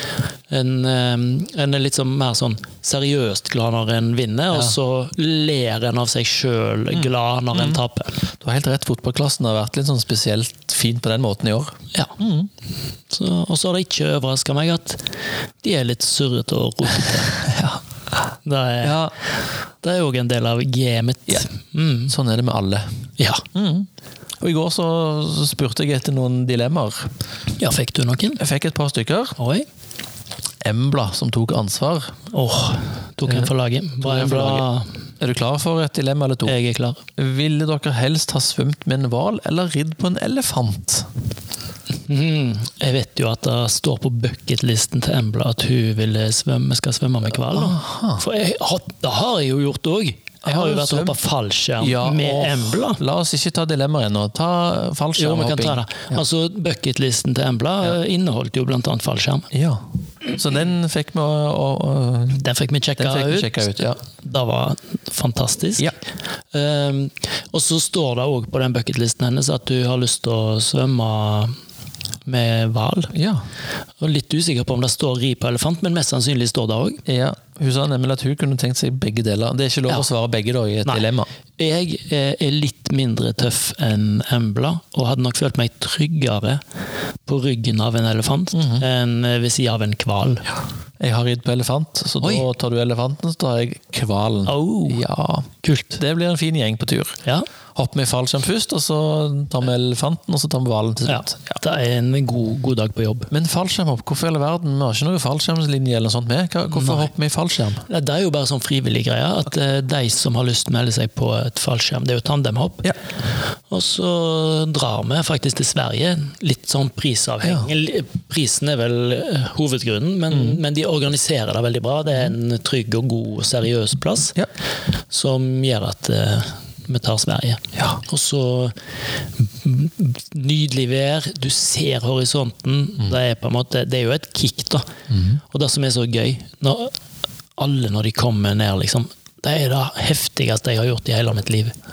en, eh, en er litt sånn mer sånn seriøst glad når en vinner, og så ler en av seg sjøl glad når en taper. Du har helt rett, fotballklassen har vært litt sånn spesielt fin på den måten i år. Ja. Mm. Så, og så har det ikke overraska meg at de er litt surrete og rotete. Det er- det er òg en del av gamet. Mm. Ja. Sånn er det med alle. Ja. Og i går så spurte jeg etter noen dilemmaer. Ja, fikk du noen? Jeg fikk et par stykker. Oi. Embla, som tok ansvar. Åh, tok en for laget. Var en en for bra Er du klar for et dilemma eller to? Jeg er klar. Ville dere helst ha svømt med en hval eller ridd på en elefant? Mm, jeg vet jo at det står på bucketlisten til Embla at hun ville svømme, skal svømme med hval. da. For jeg, har- det har jeg jo gjort òg. Jeg har Har jo du vært og svømt? hoppa fallskjerm med åh, Embla. La oss ikke ta dilemmaer ennå. Ta Jo, vi kan ta det. fallskjermhopping. Altså, Bucketlisten til Embla eh, inneholdt jo bl.a. fallskjerm. Ja. Så den fikk vi å, å, å Den fikk vi sjekka Den fikk vi ut. sjekket ut, ja. Det var fantastisk. Ja. Ehm, og så står det òg på den bucketlisten hennes at du har lyst til å svømme med hval. Ja. Og Litt usikker på om det står ri på elefant, men mest sannsynlig står det òg. ja. Hun sa nemlig at hun kunne tenkt seg begge deler. Det er ikke lov Ja. å svare begge da, i et Nei. dilemma. Jeg eh, er litt mindre tøff enn Embla, og hadde nok følt meg tryggere på ryggen av en elefant enn eh, ved sida av en hval. Jeg har ridd på elefant, så Oi. da tar du elefanten, så tar jeg hvalen. Au. Ja. Kult. Det blir en fin gjeng på tur. Ja. Hopper vi i fallskjerm først, og så tar vi elefanten, og så tar vi hvalen til ja. slutt. Det er en god, god dag på jobb. Men fallskjermhopp, hvorfor i all verden? Vi har ikke noe fallskjermlinje eller noe sånt med. Hva- Hvorfor hopper vi i fallskjerm? Nei, Det er jo bare sånn frivillig greie, at eh, de som har lyst til å melde seg på et fallskjerm, det er jo tandemhopp, Ja. og så drar vi faktisk til Sverige, litt sånn prisavhengig. L- Prisen er vel eh, hovedgrunnen, men, men de organiserer det veldig bra. Det er en trygg og god og seriøs plass, Ja. som gjør at eh, vi tar Sverige. Ja. Og så m- m- nydelig vær, du ser horisonten. Det, er på en måte, det er jo et kick, da. Og det som er så gøy når Alle når de kommer ned, liksom. Det er det heftigste jeg har gjort i hele mitt liv.